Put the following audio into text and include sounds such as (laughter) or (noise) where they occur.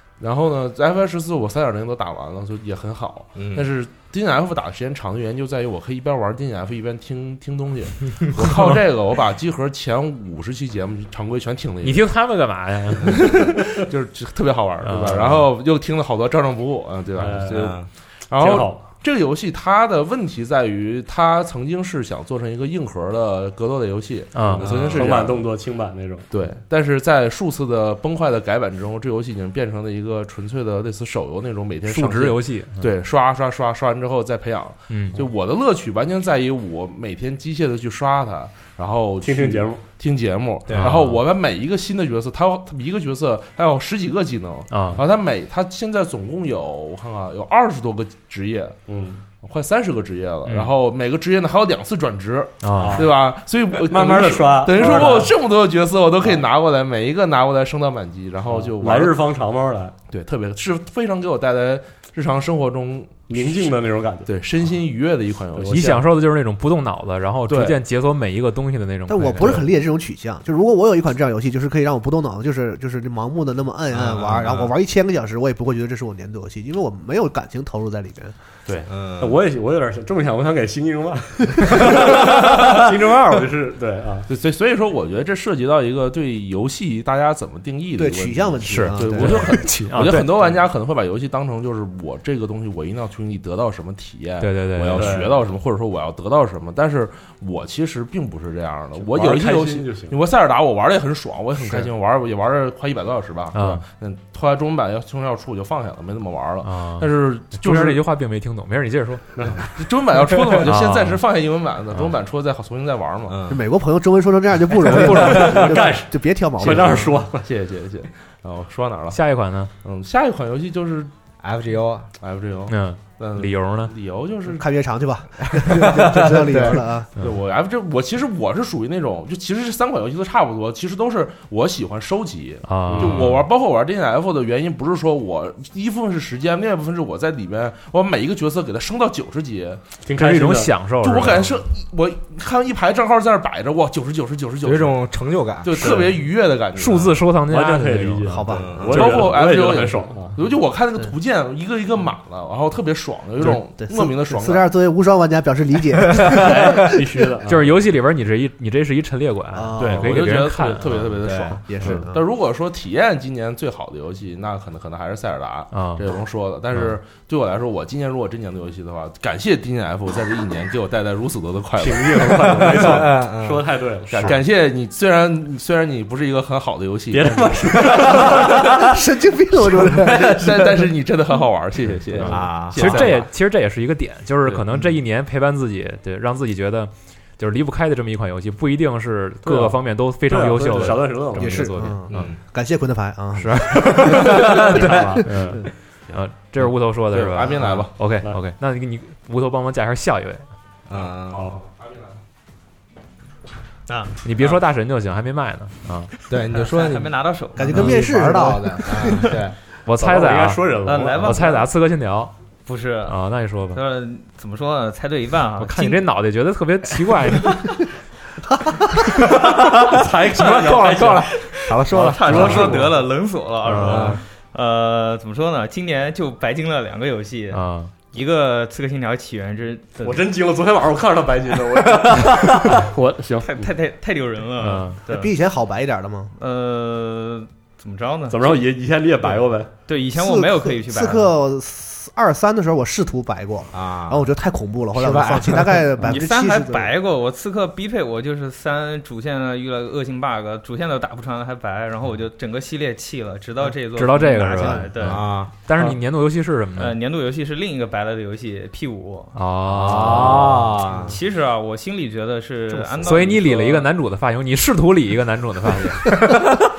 然后呢，F 十四我三点零都打完了，所以也很好。嗯但是 D N F 打的时间长的原因就在于我可以一边玩 D N F 一边听听东西。我靠这个，我把集合前五十期节目常规全听了一你遍，听他们干嘛呀？ (laughs) 就是特别好玩，对吧？啊然后又听了好多照正不误，嗯，对吧？哎就啊然挺后好，这个游戏它的问题在于，它曾经是想做成一个硬核的格斗类游戏啊曾经是横这版样。动作、轻版那种，对，但是在数次的崩坏的改版之中，这游戏已经变成了一个纯粹的类似手游那种每天数上值线游戏，嗯对刷刷刷刷完之后再培养。嗯，就我的乐趣完全在于我每天机械的去刷它，然后听听节目，目，听节目，对然后我把每一个新的角色，它它一个角色还有十几个技能，啊然，后它每它现在总共有我看看有二十多个职业，嗯，快三十个职业了，嗯然后每个职业呢还有两次转职，啊， (laughs) 对吧？所以我慢慢的刷，等于说慢我慢有地这么多的角色，我都可以拿过来，每一个拿过来升到满级，然后就啊来玩日方长，慢慢来，对，特别是非常给我带来日常生活中宁静的那种感觉。对身心愉悦的一款游戏。你享受的就是那种不动脑子，然后逐对渐解锁每一个东西的嗯那种快但感。我不是很理解这种取向。就如果我有一款这样游戏，就是可以让我不动脑子，就是就是盲目的那么按一按啊啊啊玩，然后我玩一千个小时，我也不会觉得这是我年度游戏，因为我没有感情投入在里 (laughs) 面。嗯，我也我有点想这么想，我想 (laughs) 给《星际争霸》《星际争霸》，我就是对啊，对，所以所以说，我觉得这涉及到一个对游戏大家怎么定义的对一个取问题向问题啊，对，对我就 (laughs) 很，啊，我觉得对很多玩家可能会把游戏当成就是我这个东西，我一定要从你得到什么体验，对对对，我要对学到什么，或者说我要得到什么。但是我其实并不是这样的，我有一些玩儿游开心戏。就行，我塞尔达我玩的也很爽，我也很是开心，玩儿也玩了快一百多小时吧。对吧啊嗯，后来中文版要冲要出我就放下了，没怎么玩了。啊，但是中就间这是句话并没听懂，没事，你接着说。 (laughs) 中文版要出的话，我就先啊暂时 (laughs) 放下英文版的，中文版出了再好重新再玩嘛。这嗯，美国朋友中文说成这样就不容易了，不 (laughs) 容易，干就别挑毛我病这。样说，谢谢谢谢谢谢。然后说到哪儿了？下一款呢？嗯，下一款游戏就是 FGO FGO。嗯，嗯，理由呢？理由就是看夜长去吧，就知道理由了啊。对我 F 这我其实我是属于那种，就其实这三款游戏都差不多，其实都是我喜欢收集，啊，就我玩，包括我玩 D N F 的原因，不是说我一部分是时间，另外一部分是我在里面，我每一个角色给它升到九十级，挺这开是一心种的。享受，就我是吧感觉是，我看一排账号在那儿摆着，哇，九十九十九十九，有一种成就感， (laughs) 就特别愉悦的感觉。嗯数字收藏家完全的可以那种理解好吧，我包也觉得括我也觉 FGO 得也很是爽啊，尤其我看那个图鉴，一个一个满了，然后特别爽，有一种对，莫名的爽四十感。二作为无双玩家表示理解哎必须的， (laughs) 就是游戏里边你这一你这是一陈列馆，啊，对可以嗯我给别就觉人得特看别啊，特别特别的对爽。嗯也是。嗯嗯但如果说体验今年最好的游戏，那可能可能还是塞尔达。啊这也不用说了。但是对我来说，我今年如果真年度游戏的话，感谢 D N F 在这一年给我带来如此多的快乐平。静和快乐，(laughs) 没错，嗯嗯说的太对了，感感谢你，虽然虽然你不是一个很好的游戏，别这么 (laughs) 说，神经病，我啊说的。但但但是你真的很好玩，谢谢谢谢。啊，其实这谢谢也其实这也是一个点，就是可能对嗯这一年陪伴自己，对，让自己觉得就是离不开的这么一款游戏，不一定是各对啊个方面都非常优秀啊少的段时这间么一也个是作品。嗯嗯，感谢昆特牌 (laughs) 啊，嗯，啊，这是无头说的对是吧？啊嗯阿斌来吧，OK 来 OK，那你你无头帮忙介绍下一位，嗯，好，你别说大神就行，还没卖呢啊！对，你就说你啊还没拿到手。感觉跟面试似玩到 (laughs) 的。的，嗯 (laughs) 对，我猜猜应该啊，说人了，嗯，来吧，我猜猜啊，《刺客信条不是》，嗯啊，那你说吧。就是怎么说呢？猜对一半啊！我看你今 (laughs) 这脑袋觉得特别奇怪，才什么够了够了，好了，说了，差点说说得了，冷锁了，是吧？啊呃，怎么说呢？今年就白金了两个游戏，啊！一个《刺客信条：起源之》的，我真惊了，昨天晚上 (laughs) 我看着他白金的，我 (laughs) 我 (laughs) 行，嗯太太太太丢人嗯了。比对，以前好白一点了吗？呃，怎么着呢？怎么着也以前你也白过呗，对，以前我没有刻意去白刺客刺客二三的时候，我试图白过，啊然后我觉得太恐怖了，后来我就 (laughs) 失败放弃。(laughs) 大概百你分之三七还十左右。白过，我刺客逼配我就是三主线呢遇了个恶性 bug，主线都打不穿了还白，然后我就整个系列弃了，直到这一座嗯直到这个拿是吧嗯下来对，啊，但是你嗯年度游戏是什么呃，呢？年度游戏是另一个白了的游戏 P 五。啊哦，其实啊，我心里觉得是按道理说， (laughs) 所以你理了一个男主的发型，你试图理一个男主的发型，